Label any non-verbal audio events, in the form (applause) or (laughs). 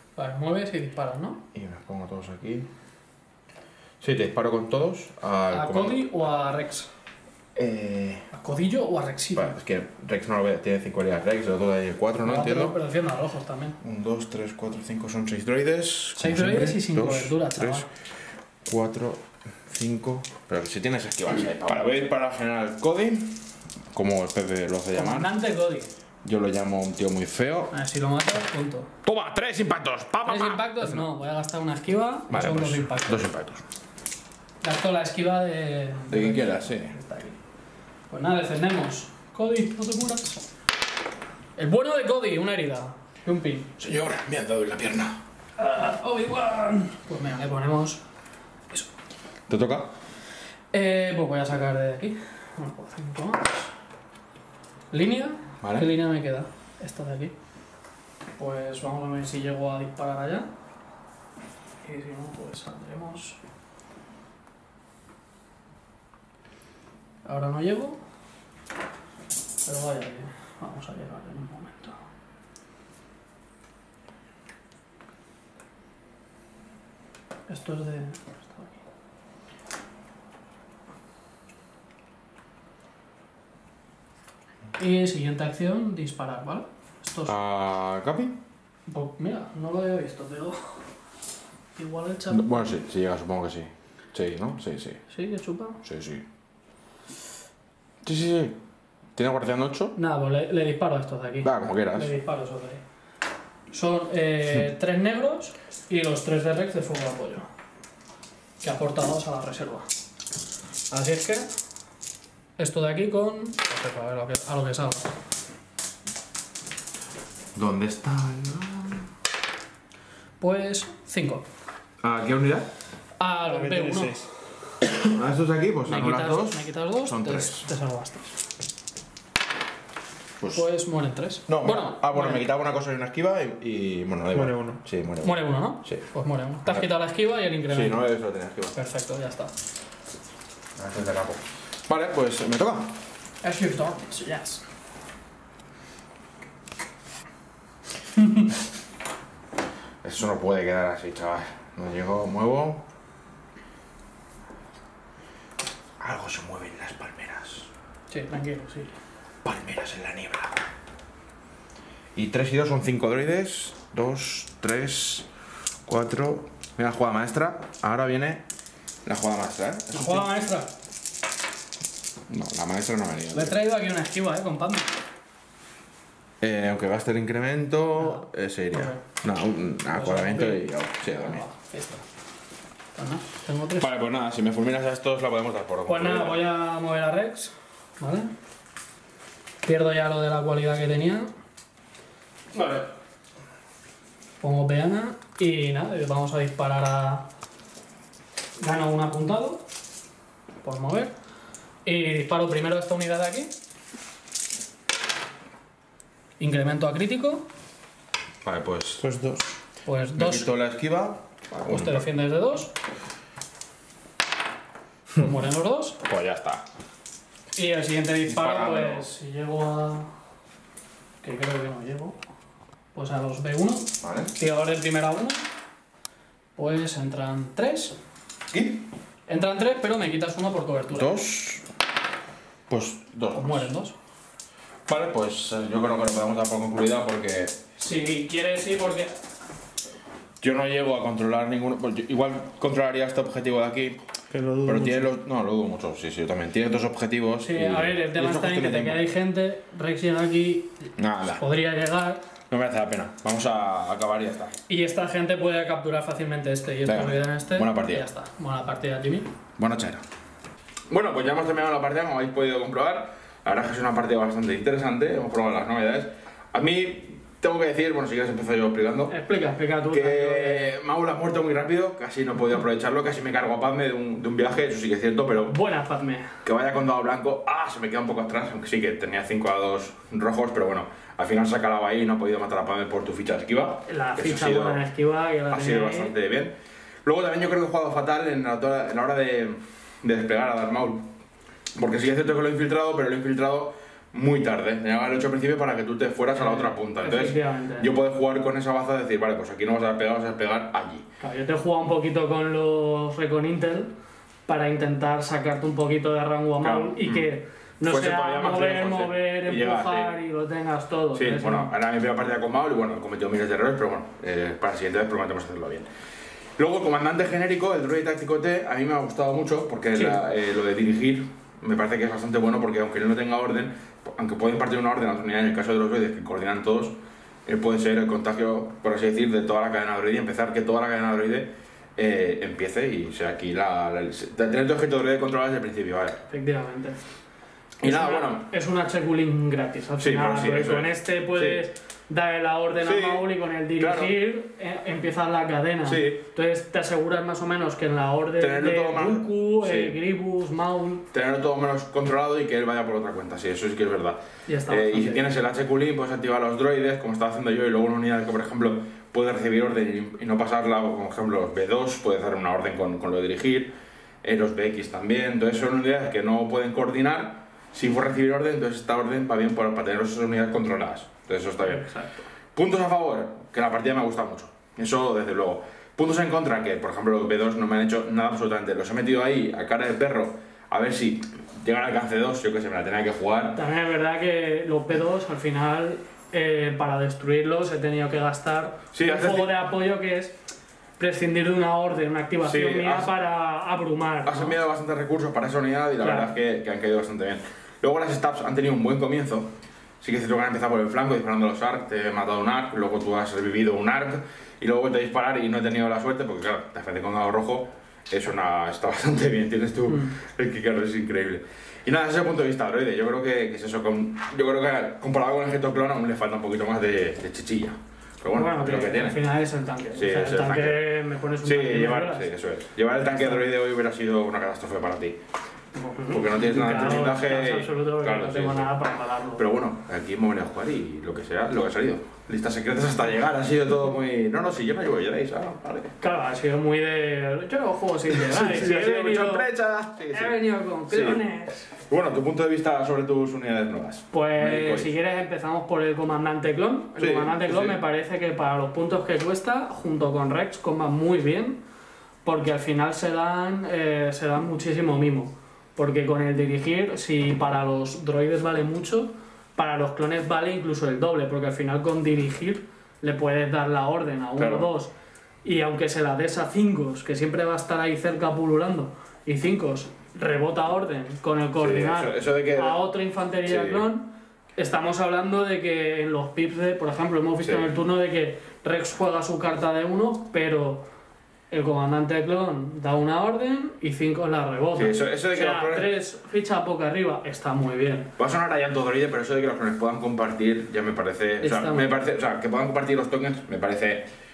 Vale, mueves y disparas, ¿no? y me pongo todos aquí. Sí, te disparo con todos. Al ¿A comando. Cody o a Rex? Eh, ¿A Codillo o a Rexito? vale, es que Rex no lo ve, tiene 5 habilidades Rex, el otro de 4, ¿no? Ah, pero, Entiendo. pero encienda los ojos también. 1, 2, 3, 4, 5, son 6 droides. Seis como droides siempre. y sin Dos, cobertura, tres, chaval. 4, 5. Pero si tienes esquivarse ahí. Vale, voy a ir para general Cody, como el Pepe lo hace llamar. Comandante Cody. Yo lo llamo un tío muy feo. A ver si lo matas, punto. ¡Toma! ¡Tres impactos! ¡Pa, pa, ¿Tres pa! impactos? No, voy a gastar una esquiva. Vale, son pues, dos impactos. Dos impactos. Gasto la esquiva de. De quien quieras, sí. Está aquí. Pues nada, defendemos. Cody, no te muras. El bueno de Cody, una herida. Y un pin. Señor, me han dado en la pierna. Ah, Obi-Wan. Pues venga, le ponemos. ¿Te toca? Eh, pues voy a sacar de aquí. Bueno, por cinco más. ¿Línea? Vale. ¿Qué línea me queda? Esta de aquí. Pues vamos a ver si llego a disparar allá. Y si no, pues saldremos. Ahora no llego. Pero vaya que vamos a llegar en un momento. Esto es de. Y siguiente acción, disparar, ¿vale? Esto es... ¿A Capi? Pues mira, no lo había visto, pero... Igual el chat... Bueno, sí, si llega, supongo que sí. Sí, ¿no? Sí, sí. ¿Sí? ¿Que chupa? Sí, sí. Sí, sí, sí. ¿Tiene guardián 8? Nada, pues le, le disparo a estos de aquí. Va, como quieras. Le disparo a esos de ahí. Son eh, (laughs) tres negros y los tres de Rex de fuego de apoyo. Que aportan dos a la reserva. Así es que... Esto de aquí con... a, ver lo que, a lo que salga. ¿Dónde está? Pues cinco. ¿A qué unidad? A tiene B1. A estos de aquí, pues Me quitas, dos. me quitas dos, son te, tres. te salvaste. Pues, Pues mueren tres. no, bueno, ah, bueno, me quitaba una cosa y una esquiva y, y bueno, da igual. Muere uno. Sí, muere uno. Muere uno, ¿no? Sí. Pues muere uno. Te has quitado la esquiva y el incremento. Sí, no eso lo tenía esquiva. Perfecto, ya está. Antes de capo. Vale, pues me toca. As your turn, yes. (laughs) Eso no puede quedar así, chaval. No llego, muevo. Algo se mueve en las palmeras. Sí, tranquilo, sí. Palmeras en la niebla. Y 3 y 2 son 5 droides. 2, 3, 4. Mira la jugada maestra. Ahora viene la jugada maestra, ¿eh? La jugada maestra. No, la maestra no ha venido. Le he traído aquí una esquiva, eh, compadre. Eh, aunque gaste el incremento, eh, se iría. No, un acuadramiento y yo. Sí, a dormir. Tengo tres. Vale, pues nada, si me fulminas a estos la podemos dar por Pues nada, voy a mover a Rex. ¿Vale? Pierdo ya lo de la cualidad que tenía. Vale. Pongo peana y nada, vamos a disparar a. Gano un apuntado por mover. Y disparo primero a esta unidad de aquí. Incremento a crítico. Vale, pues. Pues dos. Pues Me dos. quito la esquiva. Pues te defiendes de dos. Pues mueren los dos. Pues ya está. Y el siguiente disparo, pues si llego a. que creo que no llego. Pues a los B1. Vale. Tiro ahora el primero a uno. Pues entran tres. ¿Y? Entran tres, pero me quitas uno por cobertura. Dos. Pues dos. Pues mueren dos. Vale, pues eh, yo creo que lo podemos dar por concluida porque Si quieres, sí, porque. Yo no llego a controlar ninguno. pues igual controlaría este objetivo de aquí, Que lo dudo pero mucho. tiene los. No, lo dudo mucho, sí, sí, yo también. Tiene dos objetivos. Sí, y- a ver, el tema es está en que te queda ahí tiempo. gente. Rex llega aquí, Nada, podría llegar. no merece la pena. Vamos a acabar y ya está. Y esta gente puede capturar fácilmente este y esto Venga, olvidan este. buena partida. Y ya está. Buena partida, Jimmy. Buena chera. Bueno, pues ya hemos terminado la partida, como habéis podido comprobar. La verdad es que es una partida bastante interesante, hemos probado las novedades. A mí, tengo que decir, bueno, si quieres empezar yo explicando, Explica, explica tú. que Maul ha muerto muy rápido, casi no he podido aprovecharlo, casi me cargo a Padme de un, de un viaje, eso sí que es cierto, pero Buenas, Padme. que vaya con dado blanco, ah, se me queda un poco atrás, aunque sí que tenía 5 a 2 rojos, pero bueno, al final se ha calado ahí y no ha podido matar a Padme por tu ficha de esquiva. La ficha ha sido- buena en esquiva que la ha sido tenía ahí. bastante bien. Luego también yo creo que he jugado fatal en la, en la hora de, de desplegar a Darth Maul. Porque sí que es cierto que lo he infiltrado, pero lo he infiltrado muy tarde. Tenía que haberlo hecho al principio para que tú te fueras a la otra punta. Entonces, yo puedo jugar con esa baza de decir, vale, pues aquí no vas a despegar, vas a despegar allí. Claro, yo te he jugado un poquito con los Recon Intel para intentar sacarte un poquito de rango a Claro. Maul y que no Fuese sea mover, mover, Y llegar, empujar sí. y lo tengas todo. Sí, bueno, era mi primera partida con Maul y bueno, he cometido miles de errores, pero bueno, eh, para la siguiente vez prometemos hacerlo bien. Luego, el comandante genérico, el droid táctico T, a mí me ha gustado mucho porque Sí. la- eh, lo de dirigir me parece que es bastante bueno porque aunque él no tenga orden, aunque puede impartir una orden a las unidades en el caso de los droides que coordinan todos, él puede ser el contagio, por así decir, de toda la cadena droide y empezar que toda la cadena droide eh, empiece y sea aquí la, la- tener tu objeto droide controlado desde el principio, ¿vale? Efectivamente. Y es nada, una, bueno. Es una check-link gratis. Al Sí, final, bueno, sí, porque eso con es. este puedes darle la orden Sí, a Maul y con el dirigir eh, empiezas la cadena. Sí. Entonces te aseguras más o menos que en la orden Tenerlo de más- Dooku, sí. eh, Gribus, Maul, Tenerlo todo menos controlado y que él vaya por otra cuenta, sí, eso sí que es verdad. está. Eh, y si tienes el HQ-Link, puedes activar los droides, como estaba haciendo yo, y luego una unidad que, por ejemplo, puede recibir orden y, y no pasarla, o, por ejemplo, los B2, puedes dar una orden con, con lo de dirigir, eh, los BX también. Entonces, son unidades que no pueden coordinar sin recibir orden, entonces esta orden va bien para, para tener esas unidades controladas. Entonces, eso está bien. Exacto. Puntos a favor, que la partida me gusta mucho. Eso desde luego. Puntos en contra, que por ejemplo los B2 no me han hecho nada absolutamente. Los he metido ahí a cara de perro a ver si llegan al alcance 2, yo que sé, me la tenía que jugar. También es verdad que los P2 al final, eh, para destruirlos, he tenido que gastar Sí, un juego de apoyo que es prescindir de una orden, una activación Sí, mía has- para abrumar. Has ¿no? enviado bastantes recursos para esa unidad y la Claro. verdad es que, que han caído bastante bien. Luego las stabs han tenido un buen comienzo. Sí que es cierto que han empezado por el flanco disparando los ARC, te he matado un ARC, luego tú has revivido un ARC y luego a disparar y no he tenido la suerte porque claro, te frente con dado rojo es una, está (laughs) bastante bien, tienes tú Mm. el kicker es increíble. Y nada, desde ese punto de vista, droide, yo creo que, que es eso, con, yo creo que comparado con el Geto Clone aún le falta un poquito más de, de chichilla. Pero bueno, es lo que al tiene. final es el tanque. Sí, O sea, es el tanque, tanque. me pones un Sí, tanque llevar, sí, eso es. Llevar el tanque de droide hoy hubiera sido una catástrofe para ti. Porque no tienes nada de Claro, absoluto, porque claro, no tengo sí. nada para pararlo. Pero bueno, aquí hemos venido a jugar y lo que sea, lo que ha salido. Listas secretas hasta llegar, ha sido todo muy. No, no, si yo no llevo Jedi, ah, vale. Claro, ha sido muy de. Yo no juego sin (laughs) Jedi. Sí, sí, ha he, venido, he venido con clones. Bueno, tu punto de vista sobre tus unidades nuevas. Pues si quieres empezamos por el comandante clon. El comandante clon me parece que para los puntos que cuesta, junto con Rex, coma muy bien, porque al final se dan, eh, se dan muchísimo mimo. Porque con el dirigir, si para los droides vale mucho, para los clones vale incluso el doble, porque al final con dirigir le puedes dar la orden a uno Claro. o dos. Y aunque se la des a 5, que siempre va a estar ahí cerca pululando, y 5 rebota orden con el coordinar eso- eso de que- a otra infantería Sí. clon, estamos hablando de que en los pips de, por ejemplo, hemos visto Sí. en el turno de que Rex juega su carta de uno, pero el comandante clon da una orden y 5 la rebota. Sí, eso- eso de o que sea, los clones- tres fichas poca arriba, está muy bien. Va a sonar a llanto droide, pero eso de que los clones puedan compartir ya me parece. O sea, Está me parece, o sea, que puedan compartir los tokens me parece